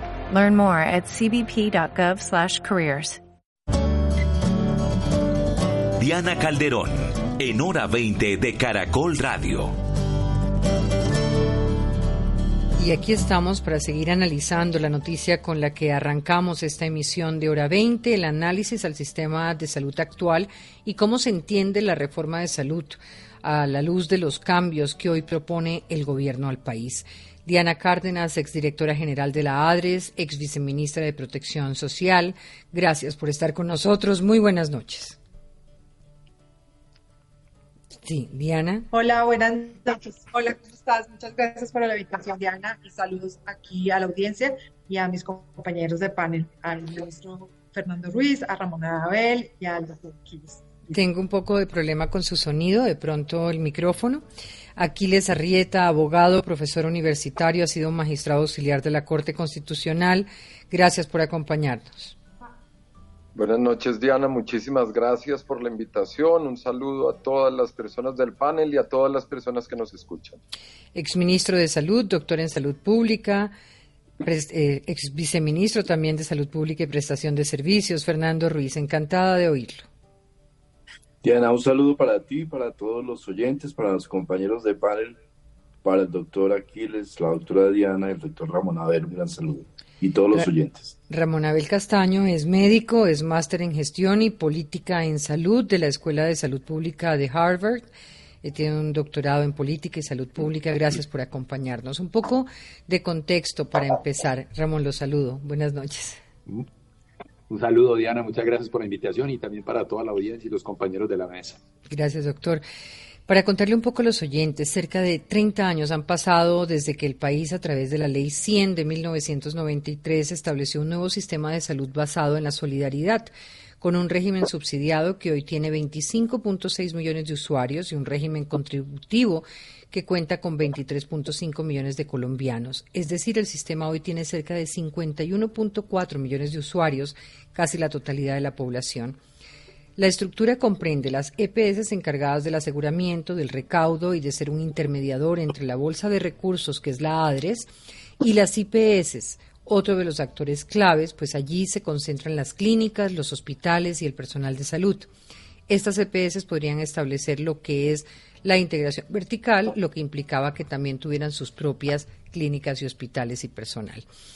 Learn more at cbp.gov/careers. Diana Calderón, en hora 20 de Caracol Radio. Y aquí estamos para seguir analizando la noticia con la que arrancamos esta emisión de hora 20, el análisis al sistema de salud actual y cómo se entiende la reforma de salud a la luz de los cambios que hoy propone el gobierno al país. Diana Cárdenas, exdirectora general de la ADRES, ex viceministra de Protección Social, gracias por estar con nosotros. Muy buenas noches. Sí, Diana. Hola, buenas noches. Hola, ¿cómo estás? Muchas gracias por la invitación, Diana, y saludos aquí a la audiencia y a mis compañeros de panel, al ministro Fernando Ruiz, a Ramón Abel y al doctor Quiles. Tengo un poco de problema con su sonido, de pronto el micrófono. Aquiles Arrieta, abogado, profesor universitario, ha sido magistrado auxiliar de la Corte Constitucional. Gracias por acompañarnos. Buenas noches, Diana. Muchísimas gracias por la invitación. Un saludo a todas las personas del panel y a todas las personas que nos escuchan. Exministro de Salud, doctor en Salud Pública, eh, ex viceministro también de Salud Pública y Prestación de Servicios, Fernando Ruiz. Encantada de oírlo. Diana, un saludo para ti, para todos los oyentes, para los compañeros de panel, para el doctor Aquiles, la doctora Diana y el doctor Ramón Abel. Un gran saludo y todos los oyentes. Ramón Abel Castaño es médico, es máster en gestión y política en salud de la Escuela de Salud Pública de Harvard. Eh, tiene un doctorado en política y salud pública. Gracias por acompañarnos. Un poco de contexto para empezar. Ramón, lo saludo. Buenas noches. Un saludo, Diana. Muchas gracias por la invitación y también para toda la audiencia y los compañeros de la mesa. Gracias, doctor. Para contarle un poco a los oyentes, cerca de 30 años han pasado desde que el país, a través de la Ley 100 de 1993, estableció un nuevo sistema de salud basado en la solidaridad, con un régimen subsidiado que hoy tiene 25.6 millones de usuarios y un régimen contributivo que cuenta con 23.5 millones de colombianos. Es decir, el sistema hoy tiene cerca de 51.4 millones de usuarios, casi la totalidad de la población. La estructura comprende las EPS encargadas del aseguramiento, del recaudo y de ser un intermediador entre la bolsa de recursos, que es la ADRES, y las IPS, otro de los actores claves, pues allí se concentran las clínicas, los hospitales y el personal de salud. Estas EPS podrían establecer lo que es la integración vertical, lo que implicaba que también tuvieran sus propias clínicas y hospitales y personal.